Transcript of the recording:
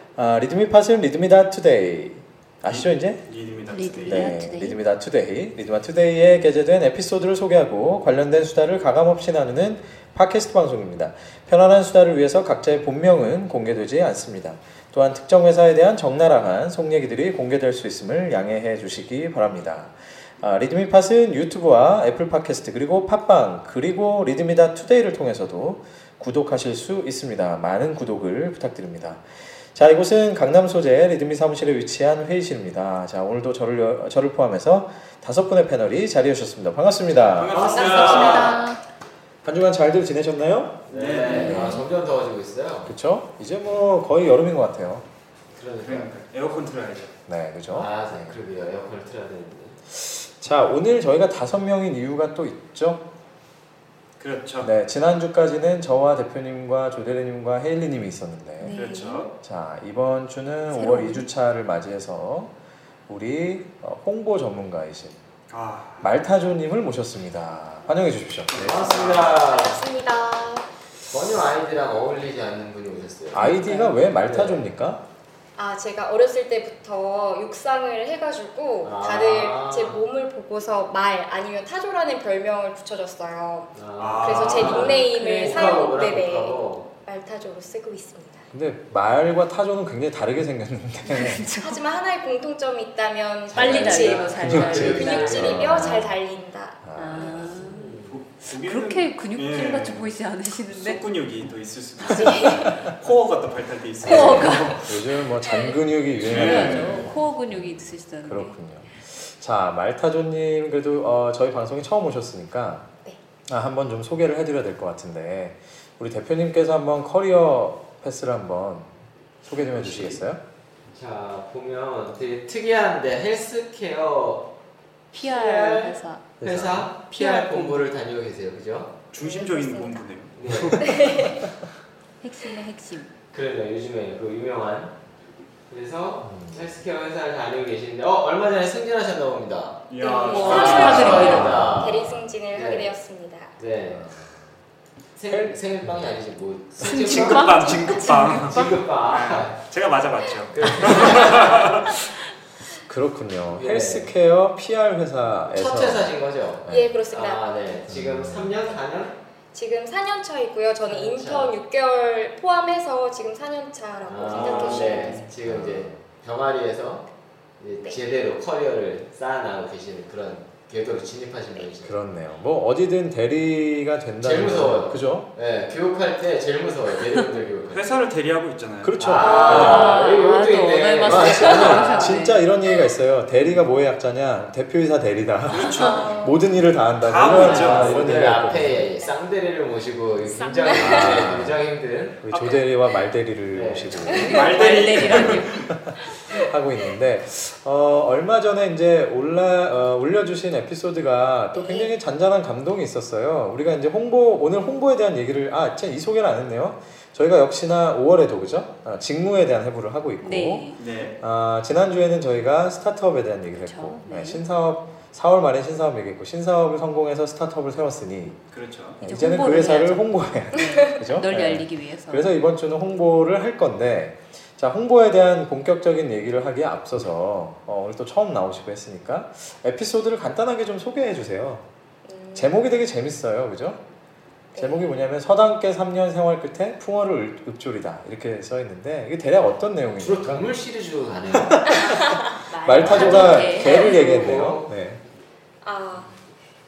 아, 리드미팟은 리드미다 투데이 아시죠 이제? 리드입니다. 리드. 네. 리드미다 네, 투데이. 리드미다 투데이, 리드마 투데이에 게재된 에피소드를 소개하고 관련된 수다를 가감 없이 나누는 팟캐스트 방송입니다. 편안한 수다를 위해서 각자의 본명은 공개되지 않습니다. 또한 특정 회사에 대한 적나라한 속 얘기들이 공개될 수 있음을 양해해 주시기 바랍니다. 아, 리드미팟은 유튜브와 애플 팟캐스트 그리고 팟빵 그리고 리드미다 투데이를 통해서도 구독하실 수 있습니다. 많은 구독을 부탁드립니다. 자, 이곳은 강남 소재 리드미 사무실에 위치한 회의실입니다. 자, 오늘도 저를, 여- 저를 포함해서 다섯 분의 패널이 자리해 주셨습니다. 반갑습니다. 반갑습니다. 한 주간 잘들 지내셨나요? 네. 아, 점점 더워지고 있어요. 그쵸? 이제 뭐 거의 여름인 것 같아요. 그러니까. 그러니까 에어컨 틀어야죠. 네, 그죠? 아, 네. 그러게요. 에어컨을 틀어야 되는데. 자, 오늘 저희가 다섯 명인 이유가 또 있죠? 아. 그렇죠. 네, 지난주까지는 저와 대표님과 조대리님과 헤일리님이 있었는데 네. 그렇죠. 자, 이번 주는 새로운. 5월 2주차를 맞이해서 우리 어, 홍보 전문가이신 아 말타조님을 모셨습니다. 환영해 주십시오. 네. 네. 반갑습니다. 반갑습니다. 전혀 아이디랑 어울리지 않는 분이 오셨어요. 아이디가 네. 왜 말타조입니까? 아 제가 어렸을 때부터 육상을 해가지고 아. 다들 제 몸을 보고서 말 아니면 타조라는 별명을 붙여줬어요. 아, 그래서 제 닉네임을 그래. 사용 복하고 네네 복하고. 말타조로 쓰고 있습니다. 근데 말과 타조는 굉장히 다르게 네. 생겼는데 하지만 하나의 공통점이 있다면 빨리 근육질. 달려 잘 근육질. 달려 근육질이며 잘 달린다. 아, 그렇게 근육질 같이 예. 보이지 않으시는데 속근육이 또 있을 수도 있어요. 코어가 또 발달돼 있어요. 코어가 요즘 뭐 잔근육이 네. 유행하죠. 중요하죠 코어 근육이 있으시다는 게 그렇군요. 자 말타조님 그래도 어, 저희 방송에 처음 오셨으니까 네. 아, 한번 좀 소개를 해드려야 될 것 같은데 우리 대표님께서 한번 커리어 패스를 한번 소개 좀 해주시겠어요? 네. 자, 보면 되게 특이한데 네, 헬스케어 PR 회사 회사 PR PR 본부를 다니고 계세요. 그죠? 중심적인 본부네요. 네. 핵심의 핵심 그래요. 요즘에 그 유명한 그래서 음. 헬스케어 회사를 다니고 계시는데 어, 얼마 전에 승진하셨나 봅니다. 이야, 우와. 축하드립니다. 네. 대리 승진을 네. 하게 되었습니다. 어, 네. 생, 생일빵이 아니지 뭐 진급방, 진급빵? 진급방. 진급빵 제가 맞아봤죠. 네, 그렇군요. 예. 헬스케어 PR 회사에서 첫 회사신 거죠? 네. 예 그렇습니다. 아, 네. 지금 3년, 4년? 지금 4년 차이고요. 저는 사년 인턴 6개월 포함해서 지금 4년 차라고 생각해 주시면 되세요. 네. 지금 이제 병아리에서 이제 네. 제대로 커리어를 쌓아나가고 계시는 그런 궤도로 진입하신 분이시죠. 그렇네요. 뭐 어디든 대리가 된다면 제일 무서워요. 그죠? 네, 교육할 때 제일 무서워요. 대리분들 교육할 때. 회사를 대리하고 있잖아요. 네. 그렇죠. 아, 아, 여기 또 이것도 있네. 오늘 아, 말씀 진짜, 진짜 이런 얘기가 있어요. 대리가 뭐의 약자냐? 대표이사 대리다. 그렇죠. 모든 일을 다 한다. 다 이런, 하죠. 아, 이런 오늘 얘기가 있고. 앞에 쌍대리를 모시고 굉장히, 쌍대리. 네, 굉장히 힘든 우리 조대리와 말대리를 네. 모시고 말대리. 말대리라니 하고 있는데 어, 얼마 전에 이제 올라 어, 올려주신 에피소드가 또 굉장히 잔잔한 감동이 있었어요. 우리가 이제 홍보 오늘 홍보에 대한 얘기를 아참이 소개를 안 했네요. 저희가 역시나 5월에도 그죠? 아, 직무에 대한 해부를 하고 있고 네 네. 아, 지난주에는 저희가 스타트업에 대한 얘기를 그쵸, 했고 네. 네, 신사업 4월 말에 신사업 얘기했고 신사업을 성공해서 스타트업을 세웠으니 그렇죠. 이제 이제는 그 홍보를 회사를 해야죠. 홍보해야 돼. 그죠? 널리 네. 알리기 위해서 그래서 이번 주는 홍보를 할 건데 자 홍보에 대한 본격적인 얘기를 하기에 앞서서 어, 오늘 또 처음 나오시고 했으니까 에피소드를 간단하게 좀 소개해 주세요. 음, 제목이 되게 재밌어요, 그죠? 네. 제목이 뭐냐면 서당계 3년 생활 끝에 풍어를 읊- 읊조리다 이렇게 써 있는데 이게 대략 어떤 주로 내용입니까? 동물 시리즈로 가네요. 말타조가 타조개. 개를 얘기했네요. 네. 아,